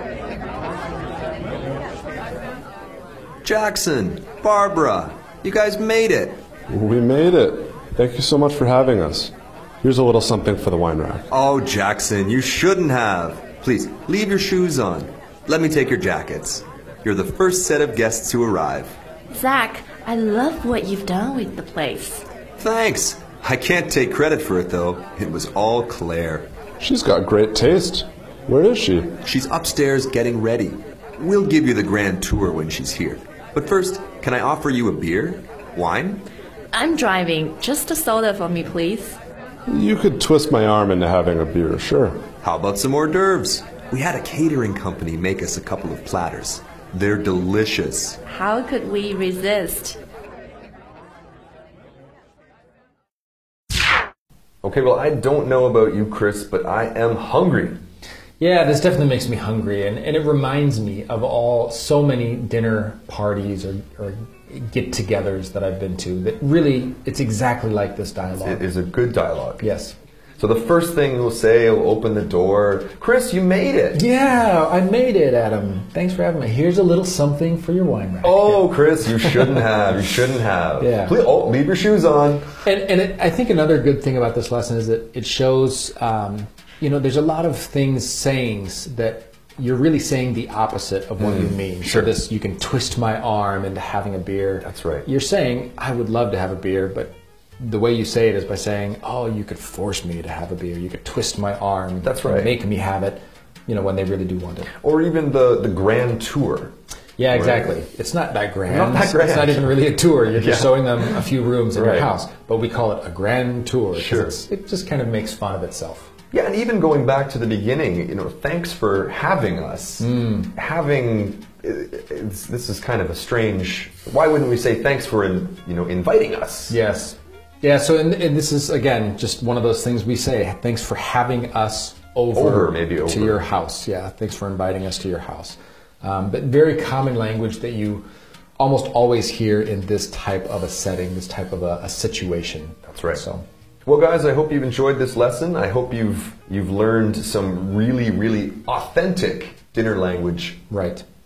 Jackson, Barbara, you guys made it. We made it. Thank you so much for having us. Here's a little something for the wine rack. Oh, Jackson, you shouldn't have. Please, leave your shoes on. Let me take your jackets. You're the first set of guests to arrive. Zach, I love what you've done with the place. Thanks. I can't take credit for it, though. It was all Claire. She's got great taste. Where is she? She's upstairs getting ready. We'll give you the grand tour when she's here. But first, can I offer you a beer? Wine? I'm driving. Just a soda for me, please. You could twist my arm into having a beer, sure. How about some hors d'oeuvres? We had a catering company make us a couple of platters. They're delicious. How could we resist? Okay, well, I don't know about you, Chris, but I am hungry. Yeah, this definitely makes me hungry, and, and it reminds me of all so many dinner parties or, or get togethers that I've been to that really it's exactly like this dialogue. It is a good dialogue. yes. So the first thing you'll say will open the door. Chris, you made it. Yeah, I made it, Adam. Thanks for having me. Here's a little something for your wine rack. Oh, Chris, you shouldn't have. You shouldn't have. Yeah. Please, oh, leave your shoes on. And, and it, I think another good thing about this lesson is that it shows, um, you know, there's a lot of things, sayings that you're really saying the opposite of what you mean. Mm, sure. So this, you can twist my arm into having a beer. That's right. You're saying, I would love to have a beer, but the way you say it is by saying, oh, you could force me to have a beer. You could twist my arm. That's and right. Make me have it, you know, when they really do want it. Or even the, the grand tour. Yeah, exactly. It's not that grand. Not that It's grand. not even really a tour. You're just Yeah. showing them a few rooms in Right. your house, but we call it a grand tour 'cause Sure. it's, it just kind of makes fun of itself. Yeah, and even going back to the beginning, you know, thanks for having us. Having it's, this is kind of a strange. Why wouldn't we say thanks for in, you know inviting us? Yes. Yeah. So, and, and this is again just one of those things we say. Thanks for having us over, Over, maybe over. to your house. Yeah. Thanks for inviting us to your house. Um, but very common language that you almost always hear in this type of a setting, this type of a, a situation. That's right. So. Well, guys, I hope you've enjoyed this lesson. I hope you've you've learned some really really authentic dinner language. Right.